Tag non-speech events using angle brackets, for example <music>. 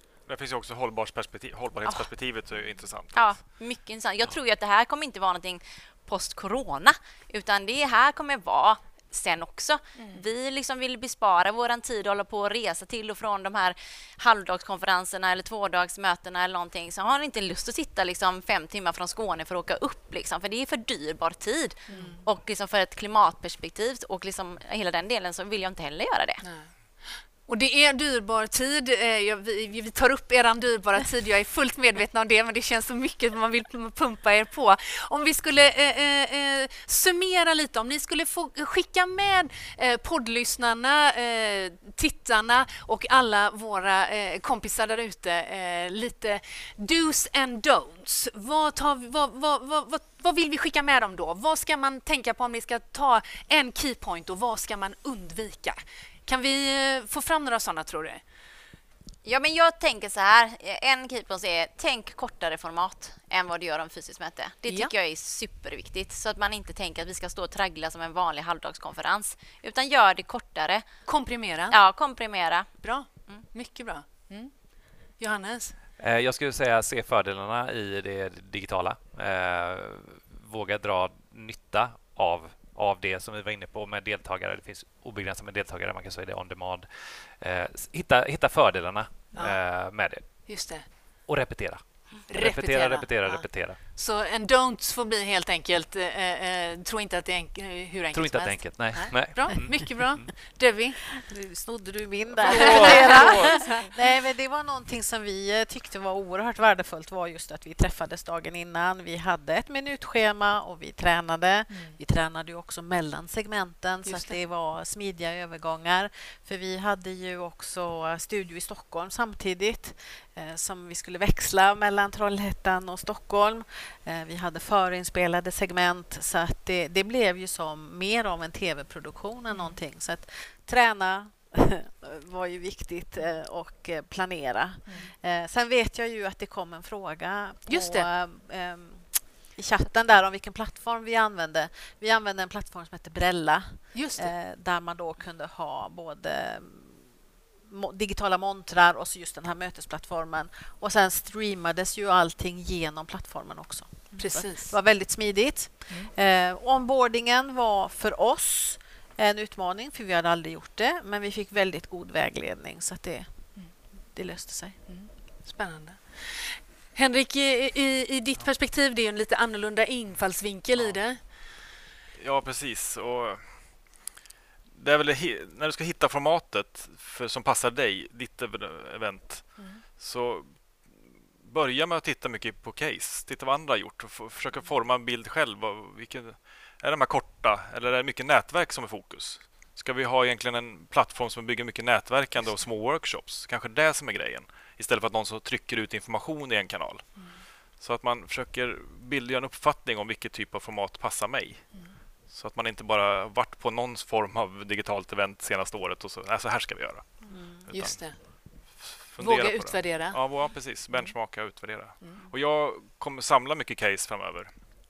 Det finns ju också hållbarhetsperspektiv, hållbarhetsperspektivet. Oh. är intressant. Ja, mycket intressant. Jag tror ju att det här kommer inte vara någonting post-corona, utan det här kommer vara sen också. Mm. Vi liksom vill bespara vår tid och hålla på och resa till och från de här halvdagskonferenserna eller tvådagsmötena eller någonting. Så har inte lust att sitta liksom fem timmar från Skåne för att åka upp, liksom, för det är för dyrbar tid. Mm. Och liksom för ett klimatperspektiv och liksom hela den delen så vill jag inte heller göra det. Nej. Och det är dyrbar tid. Eh, vi tar upp er dyrbara tid. Jag är fullt medveten om det, men det känns så mycket man vill pumpa er på. Om vi skulle eh, eh, eh, summera lite, om ni skulle få skicka med eh, poddlyssnarna, eh, tittarna och alla våra eh, kompisar där ute eh, lite dos and don'ts. Vad, tar, vad, vad, vad, vad vill vi skicka med dem då? Vad ska man tänka på om ni ska ta en keypoint och vad ska man undvika? Kan vi eh, få fram några sådana, tror du? Ja, men jag tänker så här. En keepers är tänk kortare format än vad du gör om fysiskt möte. Det tycker ja. jag är superviktigt så att man inte tänker att vi ska stå och traggla som en vanlig halvdagskonferens utan gör det kortare. Komprimera. Ja, komprimera. Bra. Mm. Mycket bra. Mm. Johannes? Eh, jag skulle säga se fördelarna i det digitala. Eh, våga dra nytta av av det som vi var inne på med deltagare. Det finns obegränsat med deltagare, man kan säga det on demand. Eh, hitta, hitta fördelarna ja. eh, med det. Just det. Och repetera. Repetera, repetera, ja. repetera. Så en don'ts får bli helt enkelt, eh, eh, tro inte att det är enk hur enkelt Tro inte att det är enkelt, nej. nej. Bra, mm. mycket bra. Debbie? Nu snodde du min där. <laughs> nej, men det var någonting som vi eh, tyckte var oerhört värdefullt var just att vi träffades dagen innan. Vi hade ett minutschema och vi tränade. Mm. Vi tränade ju också mellan segmenten just så att det. det var smidiga övergångar. För vi hade ju också studio i Stockholm samtidigt eh, som vi skulle växla mellan Trollhättan och Stockholm. Eh, vi hade förinspelade segment så att det, det blev ju som mer av en tv-produktion än mm. någonting. Så att träna <laughs> var ju viktigt eh, och eh, planera. Mm. Sen vet jag ju att det kom en fråga Just det. Um, i chatten där om vilken plattform vi använde. Vi använde en plattform som heter Brella där man då kunde ha både digitala montrar och så just den här mötesplattformen. Och sen streamades ju allting genom plattformen också. Precis. det var väldigt smidigt. Mm. Eh, onboardingen var för oss en utmaning, för vi hade aldrig gjort det. Men vi fick väldigt god vägledning, så att det, mm. det löste sig. Mm. Spännande. Henrik, i, i, i, ditt perspektiv, det är en lite annorlunda infallsvinkel ja. i det. Ja, precis. Och det är väl när du ska hitta formatet för, som passar dig, ditt event, mm. så börja med att titta mycket på case. Titta vad andra har gjort och försöka forma en bild själv. Vilken, är de här korta eller är det mycket nätverk som är fokus? Ska vi ha egentligen en plattform som bygger mycket nätverkande och små workshops? Kanske det som är grejen. Istället för att någon som trycker ut information i en kanal. Mm. Så att man försöker bilda en uppfattning om vilket typ av format passar mig. Mm. Så att man inte bara varit på någon form av digitalt event senaste året och så, nej, så här ska vi göra. Mm, just det. Våga utvärdera. Det. Ja, precis. Benchmarka och utvärdera. Mm. Och jag kommer samla mycket case framöver.